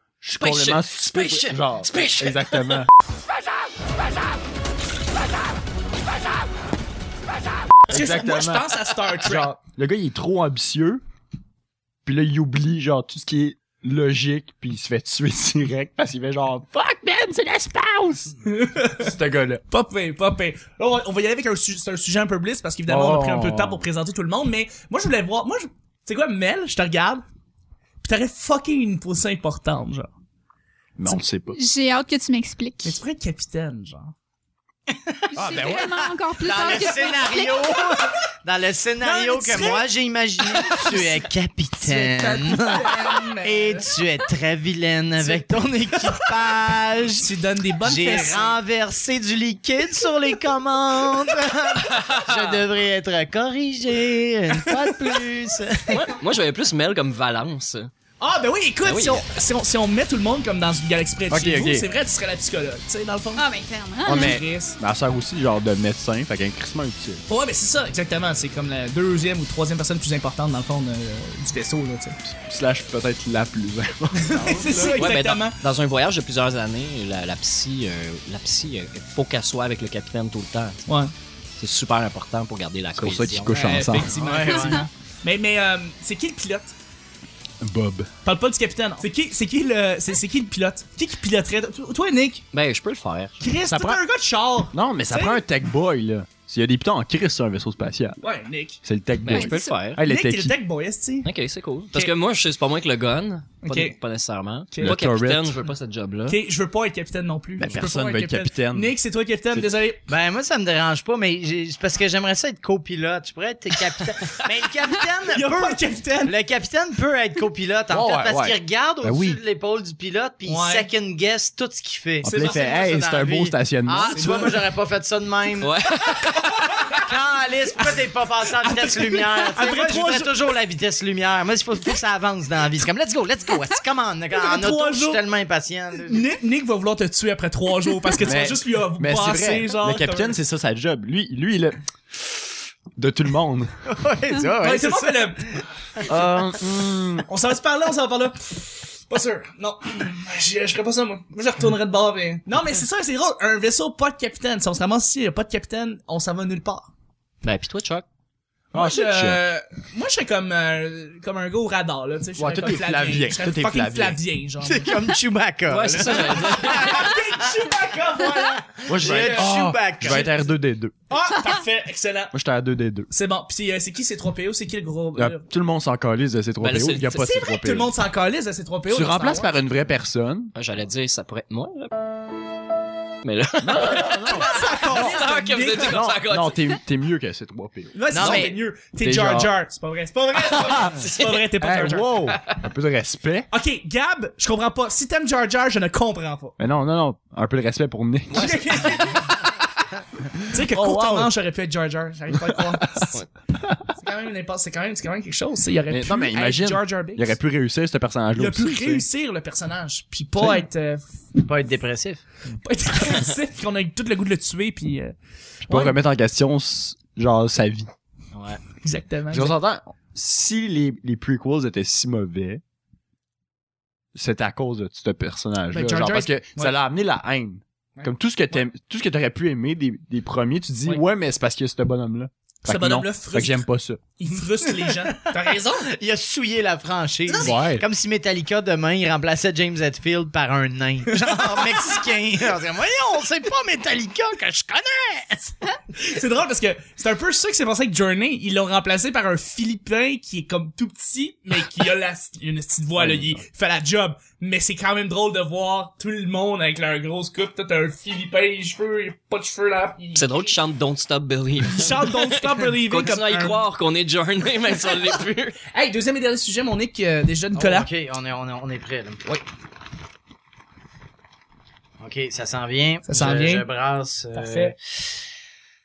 Je suis Spaceship, complètement stupide, spaceship, genre, spaceship. Exactement. Parce que Exactement. Moi, je pense à Star Trek. genre, le gars, il est trop ambitieux, puis là, il oublie, genre, tout ce qui est logique, puis il se fait tuer direct, parce qu'il fait genre, fuck, man, c'est l'espace! C'est ce gars-là. Pas pire, pas pire. Là, on- on va y aller avec un, su- c'est un sujet un peu blitz parce qu'évidemment, on a pris un peu de temps pour présenter tout le monde, mais moi, je voulais voir. Moi, je... tu sais quoi, Mel, je te regarde, pis t'aurais fucking une position importante, genre. Mais on le sait pas. J'ai hâte que tu m'expliques. Mais tu pourrais être capitaine, genre. Ah, J'ai ben ouais. vraiment encore plus Dans hâte le que tu m'expliques. scénario, dans le scénario Non, mais tu que serais- moi j'ai imaginé, tu es capitaine. Et tu es très vilaine avec ton équipage. tu donnes des bonnes J'ai fesses. renversé du liquide sur les commandes. Je devrais être corrigé une fois de plus. moi, moi, je voyais plus Mel comme Valence. Ah, ben oui, écoute, Ben oui. Si, on, si, on, si on met tout le monde comme dans une galaxie près de Ok, chez vous, ok. c'est vrai, tu serais la psychologue, tu sais, dans le fond. Ah, ben, clairement. Ah, mais Chris. ma soeur aussi, genre, de médecin, fait qu'un crissement utile. Ouais, mais c'est ça, exactement. C'est comme la deuxième ou troisième personne plus importante, dans le fond, de- du vaisseau, là, tu sais. Slash peut-être la plus importante. c'est ça, Ouais, ben, exactement. dans, dans un voyage de plusieurs années, la, la psy, euh, la psy, euh, faut qu'elle soit avec le capitaine tout le temps. Ouais. C'est super important pour garder la C'est pour cohésion. ça qu'ils couchent Ouais, ensemble. Effectivement, Ouais, effectivement. Mais, mais euh, c'est qui le pilote? Bob. Parle pas du capitaine. C'est qui, c'est qui le, c'est, c'est qui le pilote? Qui qui piloterait? Toi, toi, Nick, Ben, je peux le faire. Chris, Ça t'es prend- un gars de char. Non, mais ça T'sais- prend un tech boy, là. S'il y a des pitons en crise sur un vaisseau spatial, Ouais, Nick. c'est le tech Ben, boy. je peux le faire. Hey, les Nick, t'es le techies. tech boy, tu Ok, c'est cool. Parce que moi, je sais pas moins que le gun, Pas, Ok. pas nécessairement. Ok. Pas Le capitaine, turret. je veux pas cette job-là. Ok, je veux pas être capitaine non plus. Hein? Ben, Je peux personne pas veut être capitaine. Nick, c'est toi capitaine, C'est- désolé. Ben, moi, ça me dérange pas, mais j'ai- c'est parce que j'aimerais ça être copilote. Je pourrais être capitaine. mais le capitaine Il y a peut- pas de capitaine. Le capitaine peut être copilote, en Ouais, fait, parce ouais. qu'il regarde Ben au-dessus oui. de l'épaule du pilote, puis Ouais. il second-guess tout ce qu'il fait. On C'est peut parce fait, que moi, c'est hey, dans c'est la un vie. beau stationnement. Ah, tu vois, moi, j'aurais pas fait ça de même. Ouais. Quand, Alice, pourquoi t'es pas passé à la vitesse lumière? Tu sais, Après moi, je trois voudrais jours- toujours la vitesse lumière. Moi, il faut, faut que ça avance dans la vie. C'est comme, let's go, let's go. C'est comme en, en Après trois auto, je suis jours- tellement impatient. là. Nick, Nick va vouloir te tuer après trois jours parce que tu vas Mais- juste lui euh, vous Mais c'est passer, vrai, genre. le capitaine, comme- c'est ça sa job. Lui, lui, il a... De tout le monde. Ouais, tu vois, ouais, Ouais, c'est c'est bon, ça. fais le- Euh, hmm, On s'en va par là, on s'en va par là. Pas sûr. Non. Je, je ferais pas ça, moi. Moi, je retournerais de bord, mais... Non, mais c'est ça, c'est drôle. Un vaisseau, pas de capitaine. Si on se ramasse ici, y a pas de capitaine, on s'en va nulle part. Ben, pis toi, Chuck. Moi, Ah, je, c'est chill. moi, je serais comme, euh, comme un gars au radar, là, tu sais. je Ouais, serais toi, comme t'es Flavien. Je serais Toi, t'es fucking Flavien. Flavien, genre. C'est comme Chewbacca. Ouais, c'est ça, j'allais dire. Chewbacca, voilà. Moi, je vais Le être, Ah, Chewbacca. je vais être R2D2. Moi, Ah, parfait, excellent. j'étais R2D2. C'est bon. Puis euh, c'est qui ces 3PO? C'est qui le gros... Là, euh, Tout le monde s'en calise de ces trois Ben là, PO. c'est- Il n'y a pas de C'est Ah, ces vrai trois que tout le PO. monde s'en calisse à ces 3PO. dans Tu Star remplaces Wars. par une vraie personne. Ouais, J'allais dire, ça pourrait être moi, là. Mais là, S'en que vous calisse, êtes Nick. comme ça, quoi. Non, t'es t'es mieux que ces trois PO. Ouais, c'est Non, ça, mais- t'es mieux. T'es T'es Jar genre- Ah, Jar. C'est pas vrai. C'est pas vrai. c'est pas vrai. C'est pas vrai, t'es pas Jar Hey, Jar. wow! Un peu de respect. Ok, Gab, je comprends pas. Si t'aimes Jar Jar, je ne comprends pas. Mais non, non, non. Un peu de respect pour Nick. tu sais que Oh, court wow. j'aurais pu être Jar Jar. J'arrive pas à le croire. C'est c'est quand même une impasse. C'est quand même, c'est quand même quelque chose. tu sais. Il aurait Mais pu non, mais imagine, être Jar Jar Binks. Il aurait pu réussir ce personnage-là. Il a pu aussi, tu sais. réussir le personnage, puis Tu pas sais. être, euh, Pas être dépressif. pas être agressif, qu'on ait tout le goût de le tuer, puis euh, Pas Ouais. remettre en question, s- genre, sa vie. Ouais. exactement. Puis on s'entend, si les, les prequels étaient si mauvais, c'était à cause de ce personnage-là. Ben, Jar genre, Jar, parce que ça l'a amené la haine. Ouais. Comme tout ce que t'aimes, tout ce que t'aurais pu aimer des, des premiers, tu dis, Ouais. ouais, mais c'est parce que ce bonhomme-là. Fait Ce que bonhomme-là non. Fait que frustre, j'aime pas ça. il frustre les gens. T'as raison. Il a souillé la franchise. Ouais. Comme si Metallica, demain, il remplaçait James Hetfield par un nain. Genre mexicain. On dirait, Voyons, c'est pas Metallica que je connais! C'est drôle parce que c'est un peu ça qui s'est passé avec Journey. Ils l'ont remplacé par un Philippin qui est comme tout petit, mais qui a la, une petite voix, là. Il fait la job. Mais c'est quand même drôle de voir tout le monde avec leur grosse coupe. Toi, t'as un Philippin, les cheveux, il a pas de cheveux là. Il c'est drôle, tu chantes Don't Stop Believe. chante Don't Stop Believing. Continue comme à y un- croire qu'on est Journey, même si on l'est plus. Hey, deuxième et dernier sujet, mon Nick, euh, déjà, Nicolas. ok, on est, on est, on est prêt, là. Oui. Ok, ça s'en vient. Ça s'en Je- vient. Je brasse. euh, Parfait.